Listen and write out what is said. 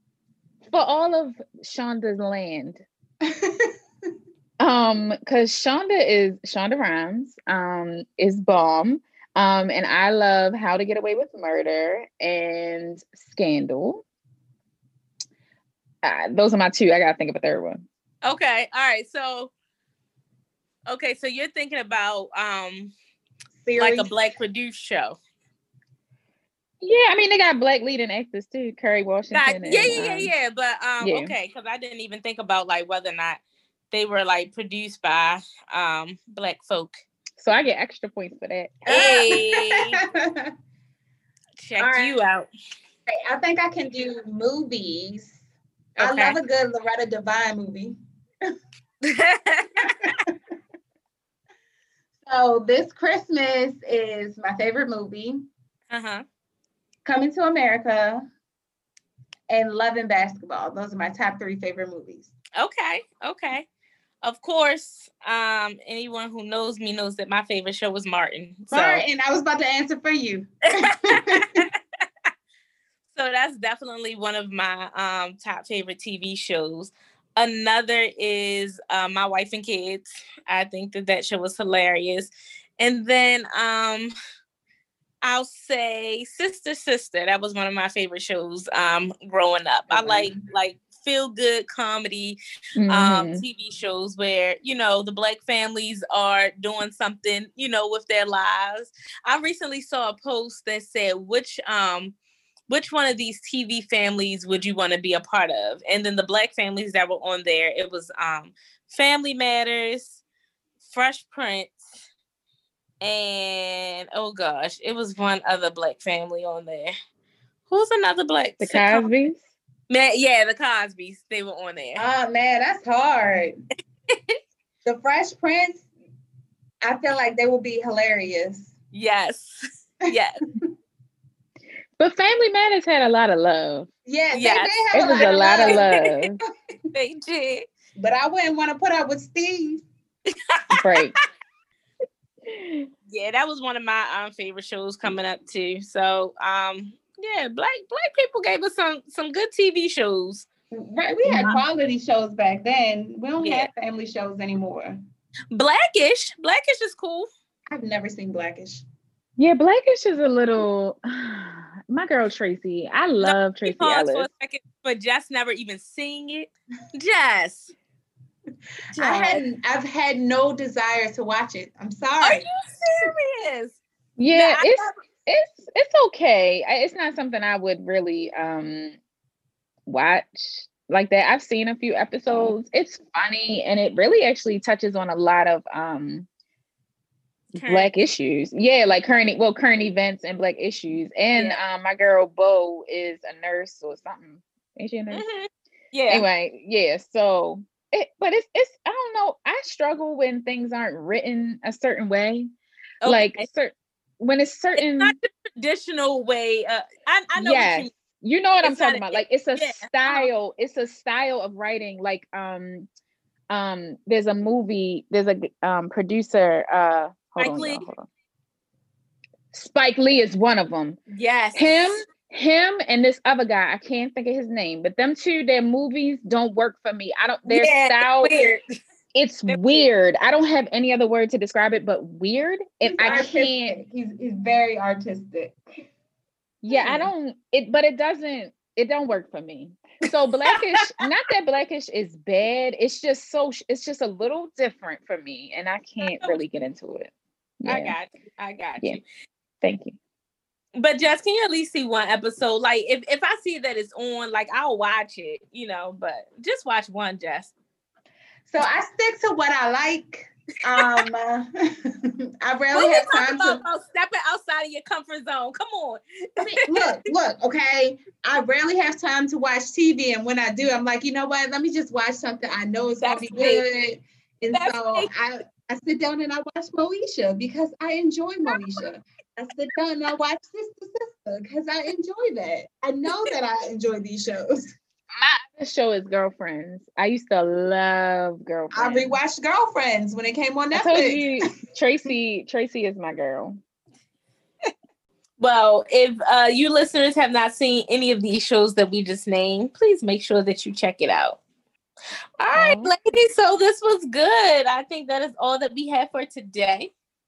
For all of Shonda's land. um, because Shonda is Shonda Rhimes um is bomb. Um, and I love How to Get Away with Murder and Scandal. Uh, those are my two. I gotta think of a third one. Okay. All right. So okay, so you're thinking about um Series. like a black produced show. Yeah, I mean they got black leading actors too, Kerry Washington. and, yeah, yeah, yeah, um, yeah. But um yeah. okay, because I didn't even think about like whether or not they were like produced by um black folk. So I get extra points for that. Hey. Check right. you out. I think I can do movies. Okay. I love a good Loretta Devine movie. so this Christmas is my favorite movie. Uh-huh. Coming to America and Love and Basketball. Those are my top three favorite movies. Okay. Okay. Of course, um, anyone who knows me knows that my favorite show was Martin. So. Martin, I was about to answer for you. So that's definitely one of my um, top favorite TV shows. Another is uh, My Wife and Kids. I think that that show was hilarious. And then um, I'll say Sister Sister. That was one of my favorite shows um, growing up. I like like feel good comedy um, mm-hmm. TV shows where you know the black families are doing something you know with their lives. I recently saw a post that said which um which one of these TV families would you want to be a part of? And then the black families that were on there, it was um Family Matters, Fresh Prince, and oh gosh, it was one other black family on there. Who's another black? The Cosbys. Man, yeah, the Cosbys. They were on there. Oh man, that's hard. the Fresh Prince. I feel like they will be hilarious. Yes. Yes. but Family Matters had a lot of love. Yeah, yes. They, they it was a lot of love. love. they did. But I wouldn't want to put up with Steve. Right. yeah, that was one of my um, favorite shows coming up too. So um yeah, black black people gave us some some good TV shows. Right, we had quality shows back then. We don't yeah. have family shows anymore. Blackish, Blackish is cool. I've never seen Blackish. Yeah, Blackish is a little. My girl Tracee. I love Tracee. Ellis. For a second, but Jess never even seen it. Jess. I hadn't. I've had no desire to watch it. I'm sorry. Are you serious? Yeah, it's it's it's okay. It's not something I would really um watch like that. I've seen a few episodes. It's funny and it really actually touches on a lot of um current. black issues. Yeah, like current well current events and black issues. And yeah. um my girl Bow is a nurse or something. Ain't she a nurse? Mm-hmm. Yeah. Anyway, yeah. So it, but it's it's I don't know. I struggle when things aren't written a certain way. Okay. Like certain when it's certain it's not the traditional way. Uh, I, I know. Yes. You, you, know what it's I'm talking about. Like it's a yeah. style. It's a style of writing. Like um, um, there's a movie. There's a um producer. Uh, hold Spike on, Lee. Spike Lee is one of them. Yes. Him, him, and this other guy. I can't think of his name, but them two, their movies don't work for me. I don't. Their yeah, style. Weird it's weird. I don't have any other word to describe it but weird. And I can't he's he's very artistic. Yeah, I don't it but it doesn't it don't work for me. So blackish, not that blackish is bad. It's just so it's just a little different for me and I can't really get into it. Yeah. I got you. I got yeah. you. Thank you. But Jess, can you at least see one episode? Like if, if I see that it's on, like I'll watch it, you know, but just watch one, Jess. So I stick to what I like. Um, I rarely have time about, to about stepping outside of your comfort zone. Come on. Look, look, okay. I rarely have time to watch TV, and when I do, I'm like, you know what? Let me just watch something I know is gonna be good. And That's so I I sit down and I watch Moesha because I enjoy Moesha. I sit down and I watch Sister Sister because I enjoy that. I know that I enjoy these shows my other show is Girlfriends. I used to love Girlfriends. I rewatched Girlfriends when it came on Netflix. I told you, Tracee. Tracee is my girl. Well, if uh, you listeners have not seen any of these shows that we just named, please make sure that you check it out. All right, ladies. So this was good. I think that is all that we have for today.